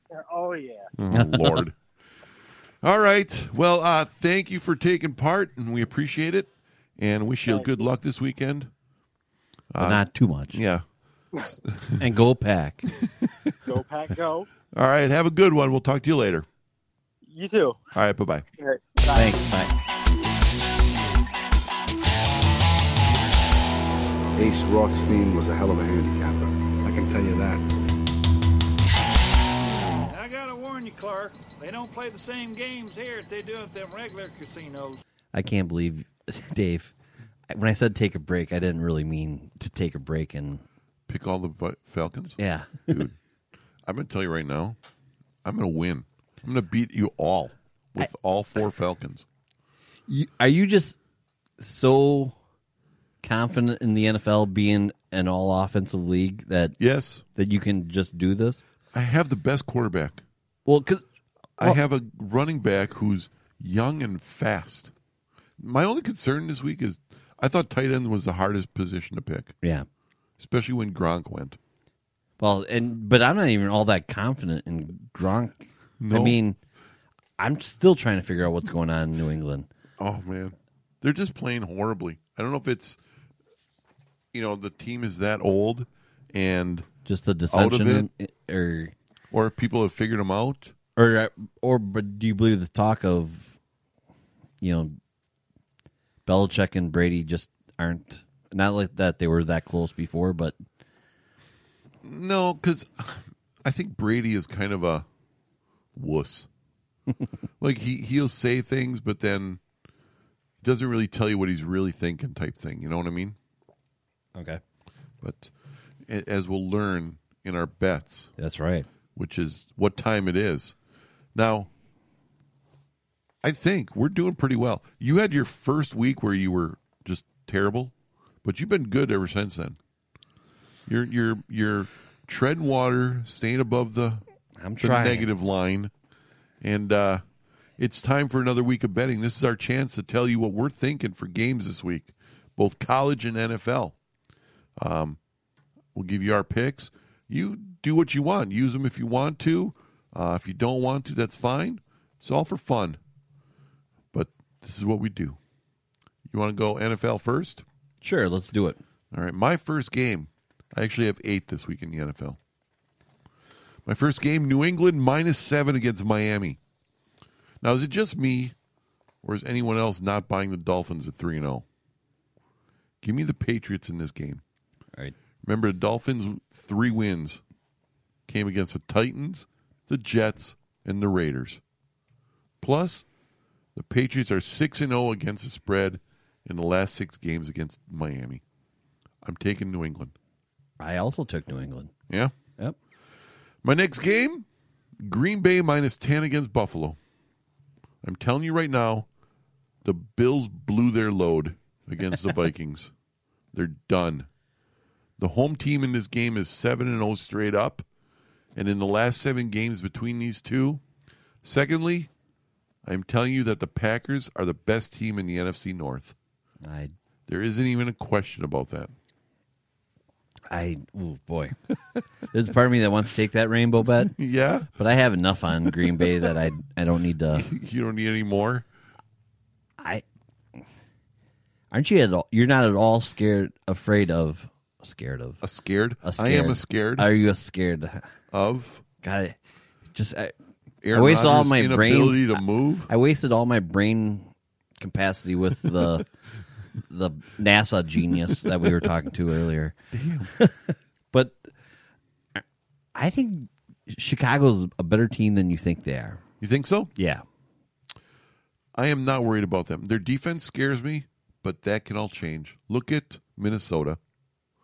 oh yeah. Oh, Lord. All right. Well, uh, thank you for taking part, and we appreciate it, and wish you good luck this weekend. But not too much. Yeah. And go pack. Go pack, go. All right. Have a good one. We'll talk to you later. You too. All right. Bye bye. All right, bye. Thanks. Bye. Ace Rothstein was a hell of a handicapper. I can tell you that. I gotta warn you, Clark, they don't play the same games here that they do at them regular casinos. I can't believe, Dave. When I said take a break, I didn't really mean to take a break. And pick all the Vi- Falcons? yeah, Dude, I'm going to tell you right now, I'm going to win. I'm going to beat you all with all four Falcons. you, are you just so confident in the NFL being an all offensive league that Yes, that you can just do this? I have the best quarterback. Well, because I have a running back who's young and fast. My only concern this week is I thought tight end was the hardest position to pick, yeah. especially when Gronk went. Well, and but I'm not even all that confident in Gronk. I No. mean, I'm still trying to figure out what's going on in New England. Oh man, they're just playing horribly. I don't know if it's you know the team is that old and Just the Out of dissension, or or if people have figured them out. or uh, or but do you believe the talk of you know Belichick and Brady just aren't not like that they were that close before, but No, because I think Brady is kind of a wuss. like he he'll say things, but then doesn't really tell you what he's really thinking, type thing. You know what I mean? Okay. But a- as we'll learn in our bets, That's right. which is what time it is. Now, I think we're doing pretty well. You had your first week where you were just terrible, but you've been good ever since then. You're you're you're treading water, staying above the, I'm the trying. negative line, and uh, it's time for another week of betting. This is our chance to tell you what we're thinking for games this week, both college and NFL. Um, we'll give you our picks. You do what you want. Use them if you want to. Uh, if you don't want to, that's fine. It's all for fun. But this is what we do. You want to go NFL first? Sure, let's do it. All right, my first game. I actually have eight this week in the NFL. My first game, New England minus seven against Miami. Now, is it just me, or is anyone else not buying the Dolphins at three and zero? Give me the Patriots in this game. All right. Remember, the Dolphins' three wins came against the Titans, the Jets, and the Raiders. Plus, the Patriots are 6 and 0 against the spread in the last six games against Miami. I'm taking New England. I also took New England. Yeah. Yep. My next game Green Bay minus 10 against Buffalo. I'm telling you right now, the Bills blew their load against the Vikings. They're done. The home team in this game is 7 and 0 straight up. And in the last seven games between these two, secondly, I'm telling you that the Packers are the best team in the NFC North. I There isn't even a question about that. I oh boy. There's a part of me that wants to take that rainbow bet, Yeah? but I have enough on Green Bay that I I don't need to You don't need any more? I Aren't you at all you're not at all scared afraid of scared of A scared? a I am a scared Are you a scared? of God, it- just I, Aaron I wasted all Rodgers' my inability brain. to move. I wasted all my brain capacity with the the NASA genius that we were talking to earlier. but I think Chicago's a better team than you think they are. You think so? Yeah, I am not worried about them. Their defense scares me, but that can all change. Look at Minnesota.